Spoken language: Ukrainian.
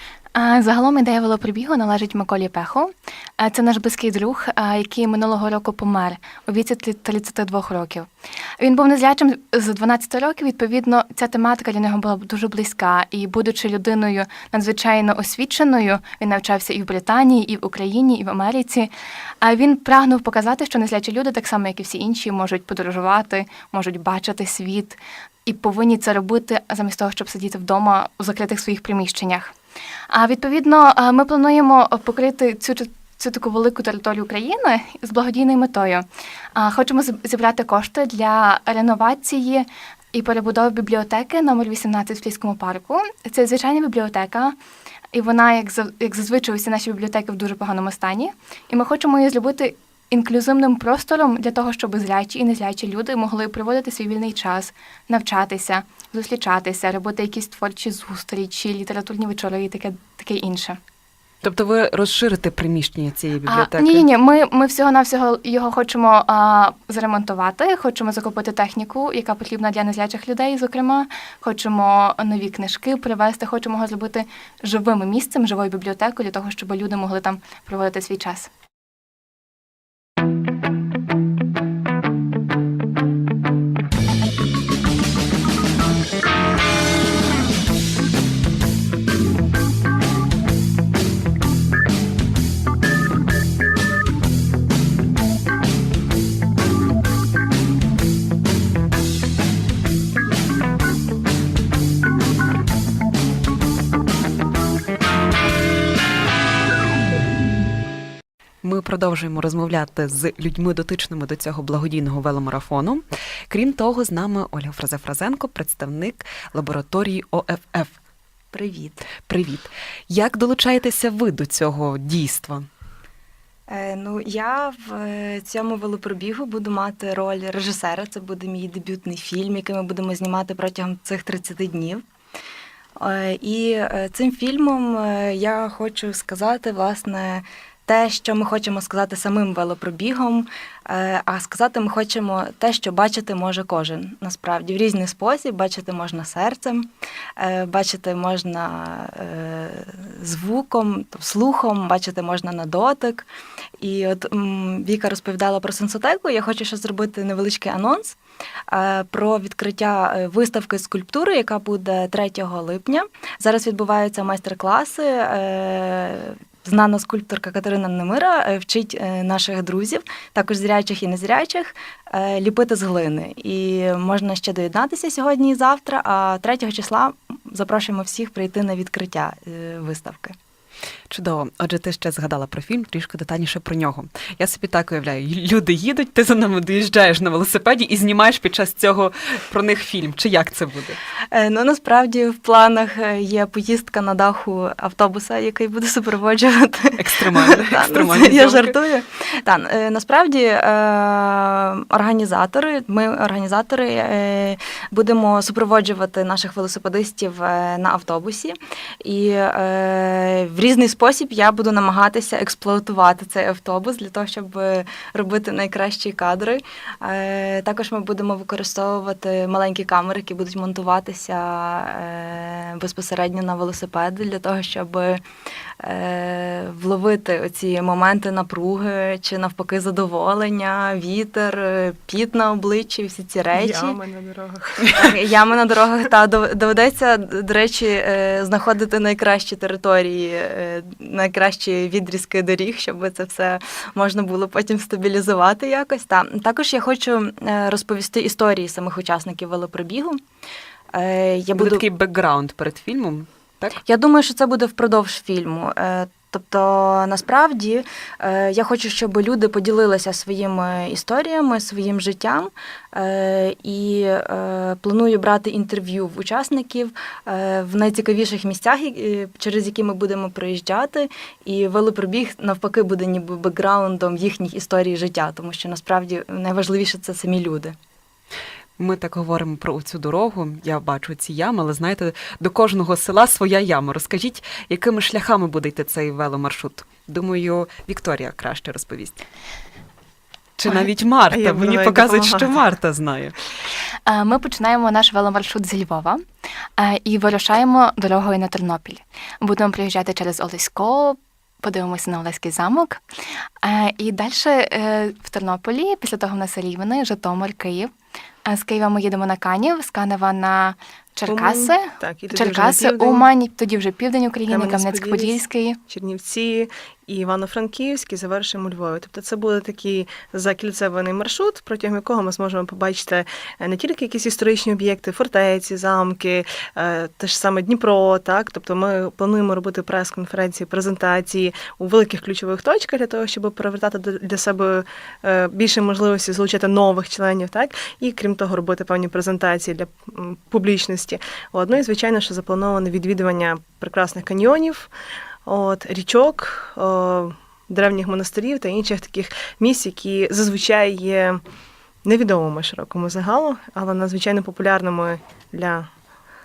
Загалом ідея велопробігу належить Миколі Пеху. Це наш близький друг, який минулого року помер у віці 32 років. Він був незрячим з 12 років. Відповідно, ця тематика для нього була дуже близька. І, будучи людиною надзвичайно освіченою, він навчався і в Британії, і в Україні, і в Америці. А він прагнув показати, що незрячі люди, так само як і всі інші, можуть подорожувати, можуть бачити світ і повинні це робити замість того, щоб сидіти вдома у закритих своїх приміщеннях. А відповідно, е, ми плануємо покрити цю цю таку велику територію України з благодійною метою. Хочемо зібрати кошти для реновації і перебудови бібліотеки номер 18 в Флійському парку. Це звичайна бібліотека, і вона, як як зазвичай, усі наші бібліотеки в дуже поганому стані. І ми хочемо її зробити інклюзивним простором для того, щоб зрячі і незрячі люди могли проводити свій вільний час, навчатися, зустрічатися, робити якісь творчі зустрічі, літературні вечори і таке, таке інше. Тобто ви розширите приміщення цієї бібліотеки? А, ні, ні. Ми, ми всього навсього його хочемо а, заремонтувати. Хочемо закупити техніку, яка потрібна для незрячих людей. Зокрема, хочемо нові книжки привезти. Хочемо його зробити живим місцем, живою бібліотекою для того, щоб люди могли там проводити свій час. Продовжуємо розмовляти з людьми, дотичними до цього благодійного веломарафону. Крім того, з нами Ольга Фразефразенко, представник лабораторії ОФФ. Привіт. Привіт. Як долучаєтеся ви до цього дійства? Е, ну, я в е, цьому велопробігу буду мати роль режисера. Це буде мій дебютний фільм, який ми будемо знімати протягом цих 30 днів. Е, і цим фільмом я хочу сказати, власне, те, що ми хочемо сказати самим велопробігом, е, а сказати ми хочемо те, що бачити може кожен. Насправді, в різний спосіб бачити можна серцем, е, бачити можна е, звуком, слухом, бачити можна на дотик. І от Віка розповідала про сенсотеку. Я хочу ще зробити невеличкий анонс про відкриття виставки скульптури, яка буде 3 липня. Зараз відбуваються майстер-класи. Знана скульпторка Катерина Немира е, вчить е, наших друзів, також зрячих і незрячих, е, ліпити з глини. І можна ще доєднатися сьогодні і завтра. А 3 числа запрошуємо всіх прийти на відкриття виставки. Чудово. Отже, ти ще згадала про фільм, трішки детальніше про нього. Я собі так уявляю, люди їдуть, ти за ними доїжджаєш на велосипеді і знімаєш під час цього про них фільм. Чи як це буде? Е, Ну насправді в планах е, є поїздка на даху автобуса, який буде супроводжувати. Екстремально. Та, ну, Я жартую. Та, е, насправді організатори, ми організатори будемо супроводжувати наших велосипедистів на автобусі, і в різний спосіб я буду намагатися експлуатувати цей автобус для того, щоб е, робити найкращі кадри. Е, Також ми будемо використовувати маленькі камери, які будуть монтуватися е, безпосередньо на велосипеди для того, щоб вловити оці моменти напруги чи навпаки задоволення, вітер, е, піт на обличчі, всі ці речі. Ями на дорогах. Ями на дорогах та доведеться, до речі, е, знаходити найкращі території, е, найкращі відрізки доріг, щоб це все можна було потім стабілізувати якось. Та також я хочу е, розповісти історії самих учасників велопробігу. Е, Я Буде буду такий бекграунд перед фільмом. Так? я думаю, що це буде впродовж фільму. Е, Тобто, насправді е, я хочу, щоб люди поділилися своїми історіями, своїм життям, е, і планую брати інтерв'ю в учасників в найцікавіших місцях, через які ми будемо проїжджати. І велопробіг навпаки буде ніби бекграундом їхніх історій життя, тому що насправді найважливіше це самі люди. Ми так говоримо про цю дорогу. Я бачу ці ями, але знаєте, до кожного села своя яма. Розкажіть, якими шляхами буде йти цей веломаршрут? Думаю, Вікторія краще розповість. Чи навіть Марта? Мені показують, що. Марта знає. Е, Ми починаємо наш веломаршрут зі Львова е, і вирушаємо дорогою на Тернопіль. Будемо приїжджати через Олесько, подивимося на Олеський замок. Е, І далі в Тернополі, після того в нас Рівне, Житомир, Київ. З Києва ми їдемо на Канів, з Канева на Черкаси. Умань, так, і тоді вже на Черкаси, південь. Умань, тоді вже південь України. Кам'янець-Подільський. Чернівці і Івано-Франківськ і завершимо Львові. Тобто це буде такий закільцеваний маршрут, протягом якого ми зможемо побачити е, не тільки якісь історичні об'єкти, фортеці, замки, е, те ж саме Дніпро. Так, тобто ми плануємо робити прес-конференції, презентації у великих ключових точках для того, щоб привертати для себе е, більше можливості залучати нових членів, так і крім того, робити певні презентації для публічності. От, ну і звичайно, що заплановане відвідування прекрасних каньйонів от, річок, древніх монастирів та інших таких місць, які зазвичай є невідомими широкому загалу, але надзвичайно популярними для